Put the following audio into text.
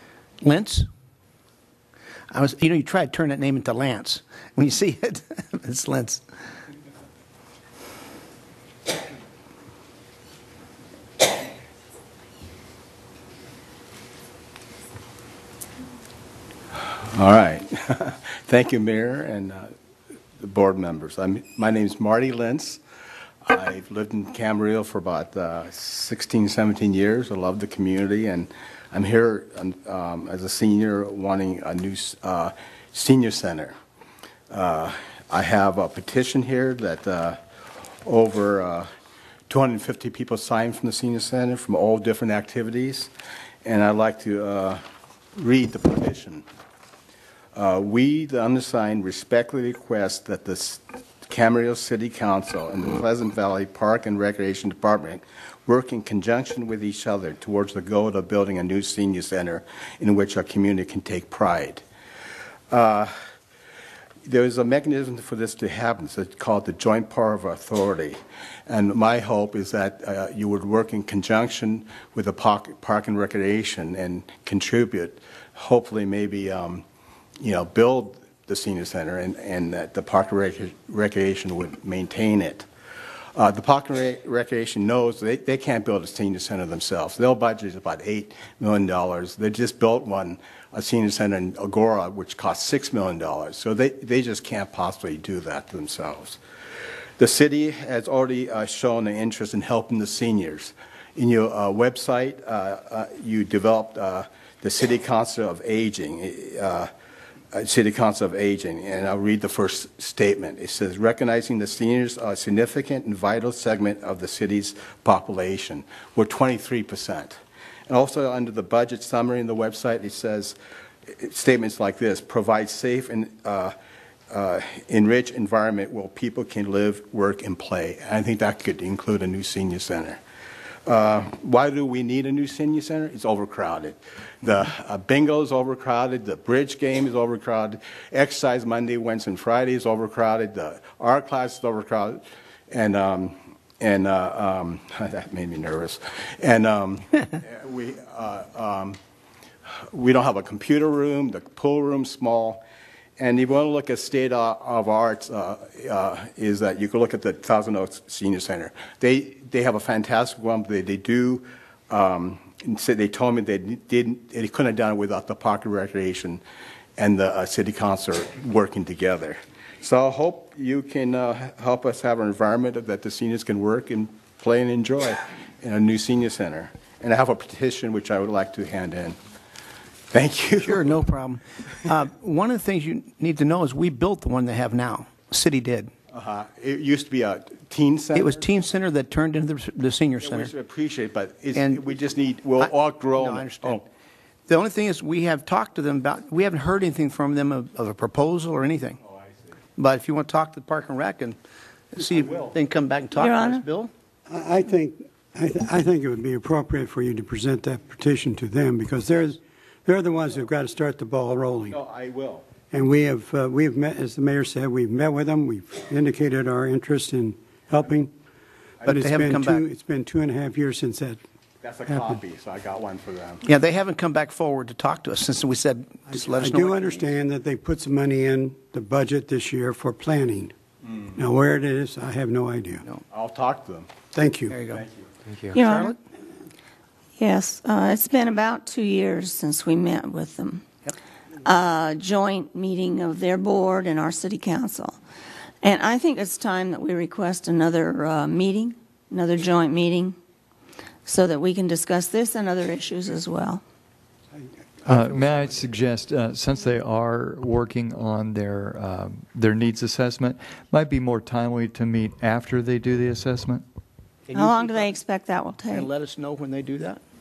Lentz? I was, you know, you try to turn that name into Lance. When you see it, it's Lentz. All right. Thank you, Mayor and uh, the board members. I'm, my name's Marty Lentz. I've lived in Camarillo for about uh, 16, 17 years. I love the community, and I'm here um, as a senior wanting a new uh, senior center. Uh, I have a petition here that uh, over uh, 250 people signed from the senior center from all different activities, and I'd like to uh, read the petition. We, the undersigned, respectfully request that the Camarillo City Council and the Pleasant Valley Park and Recreation Department work in conjunction with each other towards the goal of building a new senior center in which our community can take pride. Uh, There is a mechanism for this to happen, so it's called the Joint Power of Authority. And my hope is that uh, you would work in conjunction with the Park Park and Recreation and contribute, hopefully maybe um, you know, build the senior center and, and that the Park Rec- Recreation would maintain it. Uh, the Park and Rec- Recreation knows they, they can't build a senior center themselves. Their budget is about $8 million. They just built one, a senior center in Agora, which cost $6 million. So they, they just can't possibly do that themselves. The city has already uh, shown an interest in helping the seniors. In your uh, website, uh, uh, you developed uh, the City Council of Aging. Uh, City Council of Aging, and I'll read the first statement. It says, recognizing the seniors are a significant and vital segment of the city's population. We're 23%. And also under the budget summary in the website, it says statements like this, provide safe and uh, uh, enriched environment where people can live, work, and play. And I think that could include a new senior center. Uh, Why do we need a new senior center? It's overcrowded. The uh, bingo is overcrowded, the bridge game is overcrowded, exercise Monday, Wednesday, and Friday is overcrowded, the art class is overcrowded, and, um, and, uh, um, that made me nervous. And, um, we, uh, um, we don't have a computer room, the pool room's small, and if you want to look at state of of arts, uh, uh, is that you can look at the Thousand Oaks Senior Center. They, they have a fantastic one, they, they do, um, so they told me they didn't, they couldn't have done it without the Park and Recreation and the uh, city council working together. So I hope you can uh, help us have an environment that the seniors can work and play and enjoy in a new senior center. And I have a petition which I would like to hand in. Thank you. Sure, no problem. Uh, One of the things you need to know is we built the one they have now. City did. Uh-huh. It used to be a teen center. It was teen center that turned into the the senior Yeah, center. We appreciate, but it's, And- we just need, we'll I- all grow. No, I understand. The only thing is, we have talked to them about, we haven't heard anything from them of of a proposal or anything. Oh, I see. But if you want to talk to the Park and Rec and see if will. they can come back and talk to Your us, Bill? I I think, I th- I think it would be appropriate for you to present that petition to them, because there's, they're the ones who've got to start the ball rolling. No, I will. And we have, uh, we have met, as the mayor said, we've met with them, we've indicated our interest in helping. But They it's haven't been come two, back. it's been two and a half years since that. That's a happened. copy, so I got one for them. Yeah, they haven't come back forward to talk to us since we said, just let I us know. do what you understand that they put some money in the budget this year for planning. Hmm. Now, where it is, I have no idea. No. I'll talk to them. Thank you. There you go. Thank you. Your Honor, Charlotte? Yes, uh, it's been about two years since we met with them. A joint meeting of their board and our city council. And I think it's time that we request another uh, meeting, another joint meeting, so that we can discuss this and other issues as well. Uh, May I suggest, uh, since they are working on their, um, their needs assessment, might be more timely to meet after they do the assessment? How long do they expect that will take? And let us know when they do that?